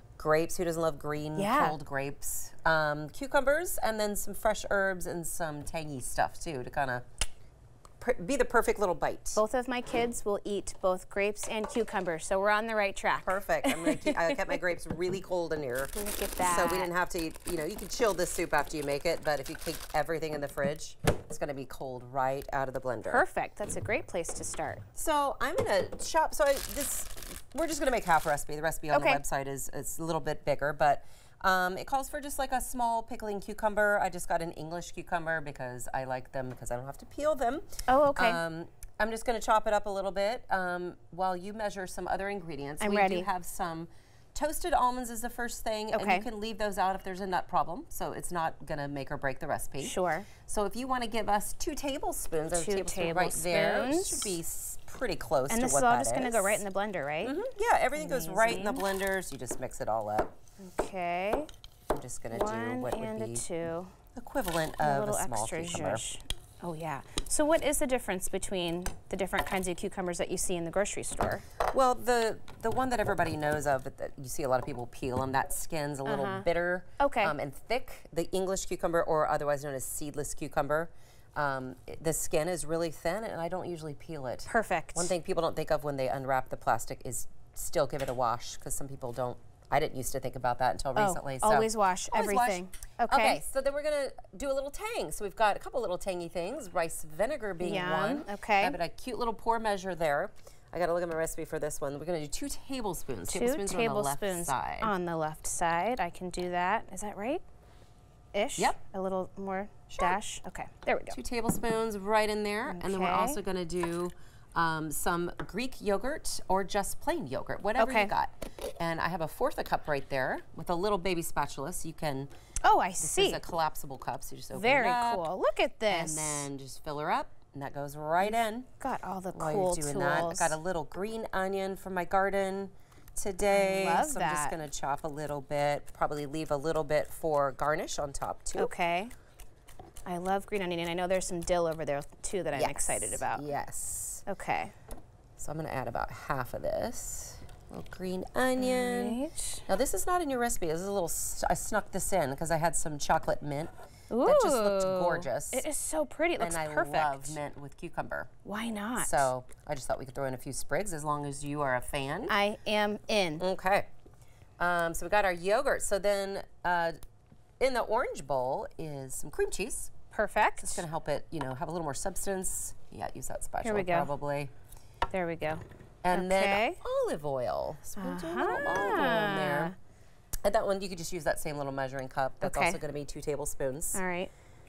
Grapes, who doesn't love green, Yeah. cold grapes? Um, cucumbers, and then some fresh herbs and some tangy stuff too to kind of be the perfect little bite. Both of my kids will eat both grapes and cucumbers, so we're on the right track. Perfect. I'm gonna keep, I kept my grapes really cold in here. Look at So we didn't have to, eat, you know, you can chill this soup after you make it, but if you keep everything in the fridge, it's gonna be cold right out of the blender. Perfect. That's a great place to start. So I'm gonna chop, so I, this, we're just gonna make half a recipe. The recipe on Okay. the website is, is a little bit bigger, but um, it calls for just like a small pickling cucumber. I just got an English cucumber because I like them because I don't have to peel them. Oh, okay. Um, I'm just gonna chop it up a little bit um, while you measure some other ingredients. I'm we ready. do have some toasted almonds is the first thing, and you can leave those out if there's a nut problem, so it's not gonna make or break the recipe. Sure. So if you want to give us two tablespoons, Two tablespoon right there. Should be pretty close And to this is all just going to go right in the blender, right? Mhm, Yeah, everything goes right in the blender, so you just mix it all up. Okay. I'm just gonna do what and would a be two. equivalent A of a, little small extra cucumber. zhuzh. Oh yeah. So what is the difference between the different kinds of cucumbers that you see in the grocery store? Well, the the one that everybody knows of, that you see a lot of people peel them. That skin's a little bitter Uh-huh. Okay. um, and thick. The English cucumber, or otherwise known as seedless cucumber, um, the skin is really thin, and I don't usually peel it. Perfect. One thing people don't think of when they unwrap the plastic is still give it a wash because some people don't. I didn't used to think about that until Oh, recently. So always wash always wash. everything. Okay. Okay, so then we're gonna do a little tang. So we've got a couple little tangy things. Rice vinegar being Yum, one. okay. I've got a cute little pour measure there. I got to look at my recipe for this one. We're gonna do two tablespoons. Two tablespoons, on the left side. on the left side. I can do that. Is that right? Ish. Yep. A little more dash. Okay. There we go. two tablespoons right in there, and then we're also gonna do. Um, some Greek yogurt or just plain yogurt, whatever Okay. you got. And I have a fourth a cup right there with a little baby spatula, so you can Oh, I This see. is a collapsible cup, so you just open Very it up. Very cool. Look at this. And then just fill her up, and that goes right in. Got all the While cool doing tools. that, I got a little green onion from my garden today. love so I'm just gonna chop a little bit, probably leave a little bit for garnish on top too. Okay. I love green onion, and I know there's some dill over there too that I'm excited about. Yes. Okay. So I'm gonna add about half of this. little green onion. Right. Now this is not in your recipe. This is a little. I snuck this in because I had some chocolate mint that just looked gorgeous. It is so pretty. It looks and I perfect. love mint with cucumber. Why not? So I just thought we could throw in a few sprigs as long as you are a fan. I am in. Okay. Um, so we got our yogurt. So then uh, in the orange bowl is some cream cheese. Perfect. It's going to help it, you know, have a little more substance. Yeah, use that spatula we go. probably. There we go. And Okay. then olive oil. So we'll do a little olive oil in there. And that one, you could just use that same little measuring cup. That's Okay. also going to be two tablespoons. All right.